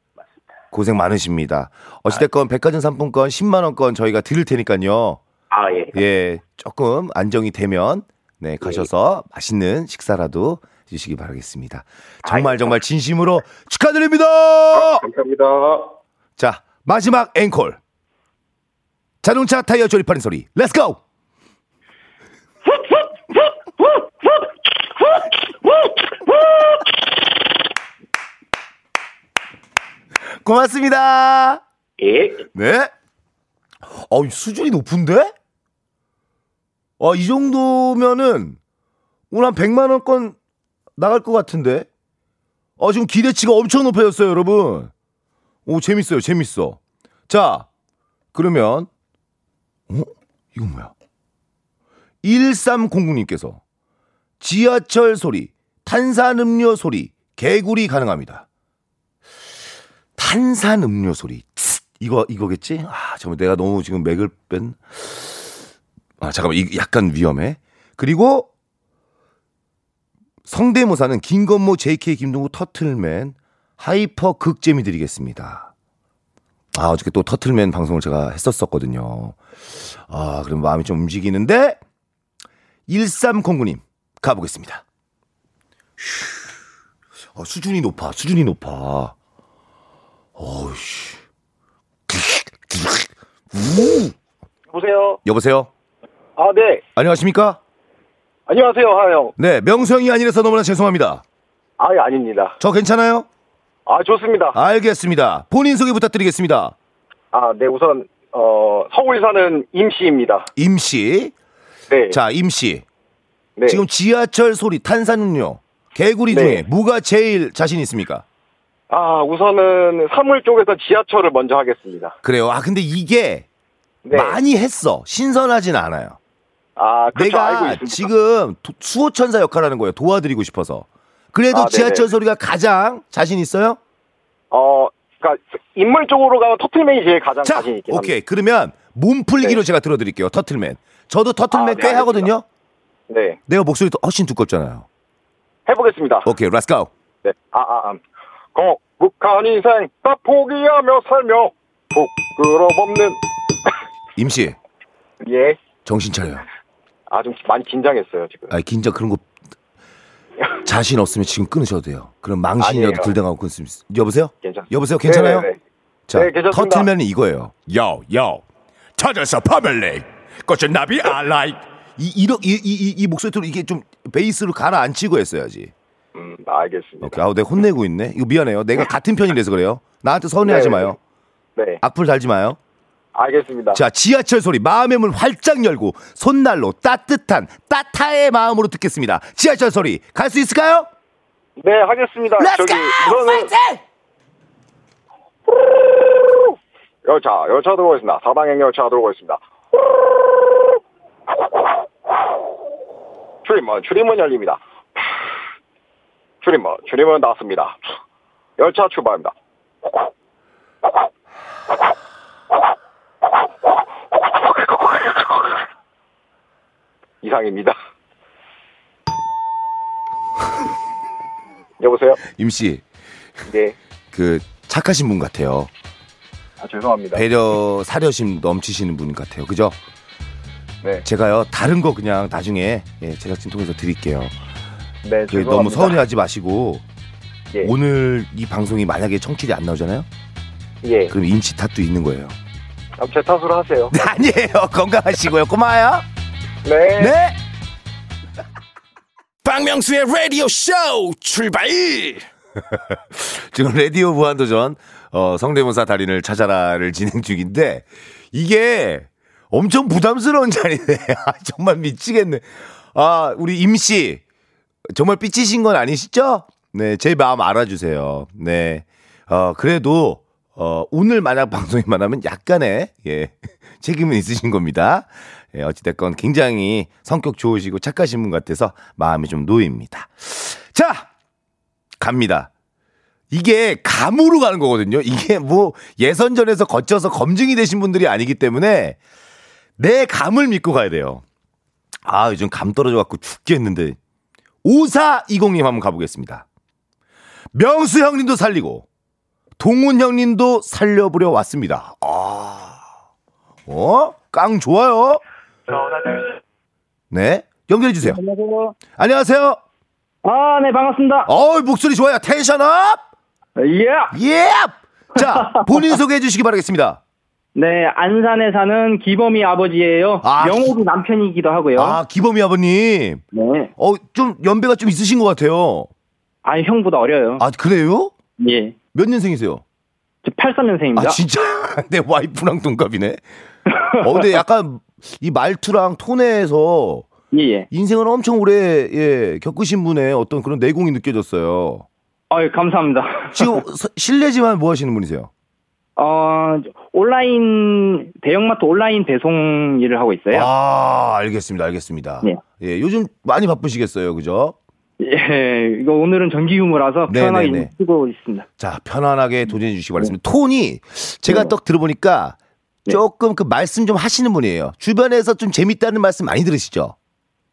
맞습니다. 고생 많으십니다. 어찌됐건 백화점 상품권 10만 원권 저희가 드릴 테니까요. 아, 예. 예, 조금 안정이 되면 네 가셔서 맛있는 식사라도 해주시기 바라겠습니다. 정말 아이고. 정말 진심으로 축하드립니다. 감사합니다. 자 마지막 앵콜. 자동차 타이어 조립하는 소리. 렛츠 고. 고맙습니다. 예. 네. 어, 수준이 높은데? 어, 이 정도면은 오늘 한 100만 원권 나갈 것 같은데. 어, 지금 기대치가 엄청 높아졌어요, 여러분. 오, 재밌어요. 재밌어. 자, 그러면 어? 이건 뭐야? 1309님께서 지하철 소리, 탄산음료 소리, 개구리 가능합니다. 탄산음료 소리. 츠, 이거 이거겠지? 아, 잠깐 내가 너무 지금 맥을 뺀. 아, 잠깐만. 이 약간 위험해. 그리고 성대모사는 김건모, JK, 김동구, 터틀맨, 하이퍼 극재미 드리겠습니다. 아, 어저께 또 터틀맨 방송을 제가 했었었거든요. 아, 그럼 마음이 좀 움직이는데 1309님 가보겠습니다. 휴. 어, 수준이 높아. 수준이 높아. 어우씨. 우. 보세요. 여보세요? 아, 네. 안녕하십니까? 안녕하세요, 하영. 네, 명성이 아니라서 너무나 죄송합니다. 아, 예, 아닙니다. 저 괜찮아요? 아, 좋습니다. 알겠습니다. 본인 소개 부탁드리겠습니다. 아, 네, 우선, 어, 서울 사는 임씨입니다. 임씨. 네. 자, 임씨. 네. 지금 지하철 소리, 탄산음료, 개구리 네. 중에 뭐가 제일 자신 있습니까? 아, 우선은 사물 쪽에서 지하철을 먼저 하겠습니다. 그래요. 아, 근데 이게 네. 많이 했어. 신선하진 않아요. 아, 그쵸, 알고 내가. 지금 도- 수호천사 역할을 하는 거예요. 도와드리고 싶어서. 그래도 아. 지하철 소리가 가장 자신 있어요? 어, 그니까, 인물 쪽으로 가면 터틀맨이 제일 가장 자, 자신 있긴 오케이. 그러면 몸풀기로 네. 제가 들어드릴게요. 터틀맨. 저도 터틀맨 아, 네, 꽤 알겠습니다. 하거든요. 네. 내가 목소리도 훨씬 두껍잖아요. 해보겠습니다. 오케이, 렛츠 고. 네. 아, 아, 아. 거 북한 인생 다 포기하며 살며 부끄럼 없는 임씨, 예. 정신 차려요. 아, 좀 많이 긴장했어요, 지금. 아, 긴장 그런 거 자신 없으면 지금 끊으셔도 돼요. 그럼 망신이라도. 들당하고 끊습니다. 여보세요? 괜찮. 여보세요? 괜찮아요? 네네네. 자, 네, 괜찮습니다. 터틀맨은 이거예요. Yo, yo. 찾아서 파멜리. 꽃은 나비 I like. 이, 이러, 이, 이, 이, 이 목소리로 이게 좀 베이스로 가라앉히고 했어야지. 음, 알겠습니다. 오케이. 아우, 내가 혼내고 있네. 이거 미안해요. 내가 같은 편이라서 그래요. 나한테 서운해하지 네. 마요. 네. 악플 달지 마요. 알겠습니다. 자, 지하철 소리 마음의 문 활짝 열고 손난로 따뜻한 따타의 마음으로 듣겠습니다. 지하철 소리 갈 수 있을까요? 네, 하겠습니다. 렛츠 저기, 고! 우선은 파이팅! 열차, 열차 들어오고 있습니다. 사방행 열차 들어오고 있습니다. 출입문, 출입문 열립니다. 출입문, 출입문 닫습니다. 열차 출발합니다. 이상입니다. 여보세요? 임씨, 네. 그 착하신 분 같아요. 죄송합니다. 배려 사려심 넘치시는 분 같아요. 그죠? 네. 제가요 다른 거 그냥 나중에 예, 제작진 통해서 드릴게요. 네, 그. 너무 서운해하지 마시고 예. 오늘 이 방송이 만약에 청취율이 안 나오잖아요. 예. 그럼 인치 탓도 있는 거예요. 아, 제 탓으로 하세요. 아니에요. 건강하시고요. 고마워요. 네. 네. 박명수의 라디오 쇼 출발! 지금 라디오 무한도전 어, 성대모사 달인을 찾아라를 진행 중인데 이게 엄청 부담스러운 자리네. 아, 정말 미치겠네. 아, 우리 임씨. 정말 삐치신 건 아니시죠? 네, 제 마음 알아주세요. 네. 어, 그래도, 어, 오늘 만약 방송이 만 하면 약간의, 예, 책임은 있으신 겁니다. 예, 어찌됐건 굉장히 성격 좋으시고 착하신 분 같아서 마음이 좀 놓입니다. 자! 갑니다. 이게 감으로 가는 거거든요. 이게 뭐 예선전에서 거쳐서 검증이 되신 분들이 아니기 때문에 내 감을 믿고 가야 돼요. 아, 요즘 감 떨어져 갖고 죽겠는데. 5420님 한번 가보겠습니다. 명수 형님도 살리고 동훈 형님도 살려보려 왔습니다. 아, 어? 깡 좋아요. 네, 연결해 주세요. 안녕하세요. 안녕하세요. 아, 네, 반갑습니다. 어, 목소리 좋아요. 텐션 업. 예. 예. 자, 본인 소개해 주시기 바라겠습니다. 네, 안산에 사는 기범이 아버지예요. 아, 영호이 남편이기도 하고요. 아, 기범이 아버님. 네. 어, 좀 연배가 좀 있으신 것 같아요. 아, 형보다 어려요. 아, 그래요? 예. 몇 년생이세요? 저 83년생입니다. 아, 진짜? 내 와이프랑 동갑이네. 어, 근데 약간 이 말투랑 톤에서 예, 예. 인생을 엄청 오래 예, 겪으신 분의 어떤 그런 내공이 느껴졌어요. 아유, 감사합니다. 지금 서- 실례지만 뭐 하시는 분이세요? 어, 온라인, 대형마트 온라인 배송 일을 하고 있어요. 아, 알겠습니다. 알겠습니다. 네. 예, 요즘 많이 바쁘시겠어요. 그죠? 예, 이거 오늘은 정기 휴무라서 네, 편하게 네, 네. 쓰고 있습니다. 자, 편안하게 도전해 주시기 바랍니다. 톤이 제가 네. 딱 들어보니까 조금 그 말씀 좀 하시는 분이에요. 주변에서 좀 재밌다는 말씀 많이 들으시죠?